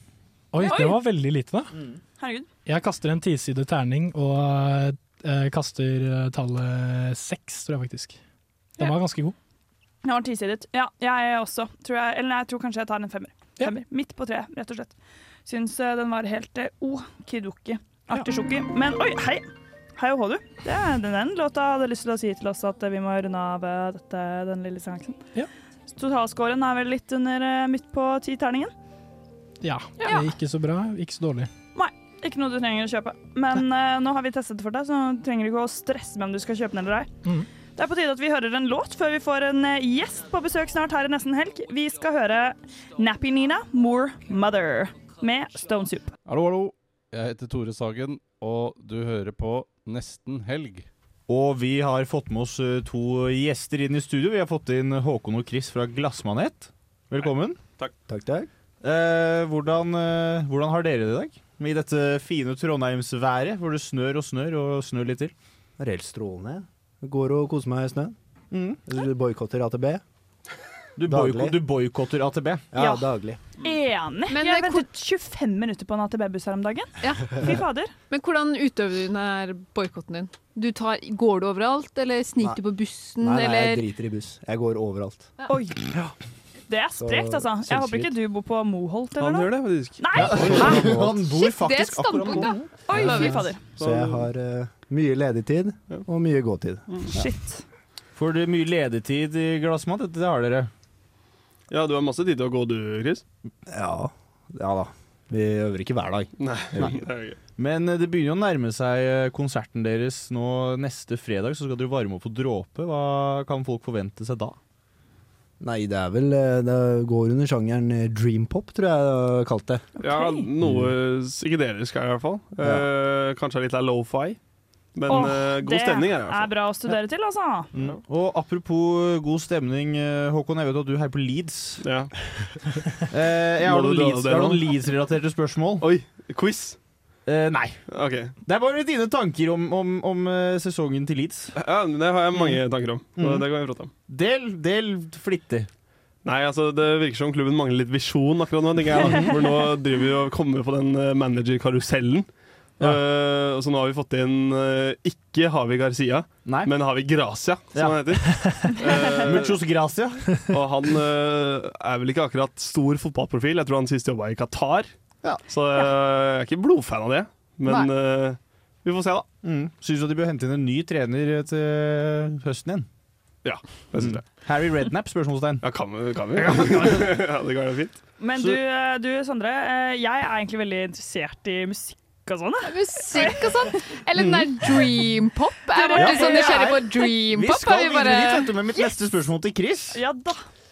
Oi, Oi. det var veldig lite, da. Herregud. Jeg kaster en tisidet terning og eh, kaster eh, tallet seks, tror jeg faktisk. Den var ganske god. Den var tisidet. Ja, jeg også. Tror jeg, eller nei, jeg tror kanskje jeg tar en femmer. femmer. Midt på treet, rett og slett. Syns eh, den var helt eh, okidoki. Artisjoki. Men oi, hei! Hei og hå, du. Det er den, den låta hadde lyst til å si til oss at eh, vi må runde av eh, dette, den lille seansen. Ja. Totalscoren er vel litt under eh, midt på ti-terningen. Ja, Ja. det er Ikke så bra, ikke så dårlig. Nei, ikke noe du trenger å kjøpe. Men eh, nå har vi testet det for deg, så nå trenger du ikke å stresse med om du skal kjøpe den eller ei. Mm. Det er på tide at vi hører en låt før vi får en eh, gjest på besøk snart her i nesten helg. Vi skal høre Nappy Nina, More Mother med Stone Soup. Hallo, hallo. Jeg heter Tore Sagen, og du hører på Nesten Helg. Og vi har fått med oss eh, to gjester inn i studio. Vi har fått inn Håkon og Chris fra Glassmanet. Velkommen. Takk. takk, takk. Eh, hvordan, eh, hvordan har dere det i dag? I dette fine trondheimsværet, hvor det snør og snør og snør litt til. Det er helt strålende. Jeg Går og koser meg i snøen. Du boikotter AtB? Du Daglig. boiko- Du boikotter AtB? Ja, Ja. daglig. Enig. jeg ventet 25 minutter på en AtB-buss her om dagen. Fy fader. Men hvordan utøver du denne boikotten din? Du tar, går du overalt, eller sniker Nei. du på bussen, Nei, nei, jeg eller driter i buss. Jeg går overalt. Oi. Det er sprekt, altså. Jeg håper ikke du bor på Moholt eller noe. det, faktisk. Nei! Han Shit, det er et standpunkt, da. Oi, fy fader. Så jeg har eh, mye ledig tid og mye gåtid. Shit. Får dere mye ledetid i glassmat? Det har dere. Ja, du har masse tid til å gå, du, Chris. Ja. ja da. Vi øver ikke hver dag. Nei. Nei. det er jo gøy. Men eh, det begynner jo å nærme seg eh, konserten deres nå neste fredag, så skal dere varme opp på Dråpe. Hva kan folk forvente seg da? Nei, det er vel eh, Det går under sjangeren eh, dreampop, tror jeg jeg har kalt det. Ja, noe psykedelisk her i hvert fall. Eh, kanskje litt av lo-fi. Men Åh, eh, god det stemning er det i hvert fall. er bra å studere til, altså. Mm. Og apropos god stemning, eh, Håkon, jeg vet at du heier på Leeds. Eh, jeg Må har du noen dra Leeds- det jeg har nå? noen Leeds-relaterte spørsmål. Eh, Oi, quiz? nei. Det er bare dine tanker om, om, om eh, sesongen til Leeds. Ja, men det har jeg mange tanker om. og Mm. Det kan vi prate om. Del, del flittig. Nei, altså Det virker som klubben mangler litt visjon akkurat nå. tenker jeg da. For nå driver vi og kommer på den eh, managerkarusellen. Eh, og så nå har vi fått inn eh, Ikke har vi Garcia, men har vi Gracia, som Ja. han heter. Eh, Muchos gracia. og han eh, er vel ikke akkurat stor fotballprofil. Jeg tror han sist jobba i Qatar. Så eh, jeg er ikke blodfan av det. Men eh, vi får se, da. Mm. Syns du at de bør hente inn en ny trener eh, til høsten igjen? Ja, det Mm. syns jeg. Harry Redknapp? Spørsmålstegn. Ja, kan vi? Kan vi? ja, det går jo fint. Men du, eh, du Sondre, eh, jeg er egentlig veldig interessert i musikk og sånn. jeg. musikk og sånn? Eller den der dream pop? Jeg Dere- ble litt sånn Ja, nysgjerrig på jeg- dream Vi pop. skal er videre dit vet du, med mitt neste spørsmål til Chris. Ja da.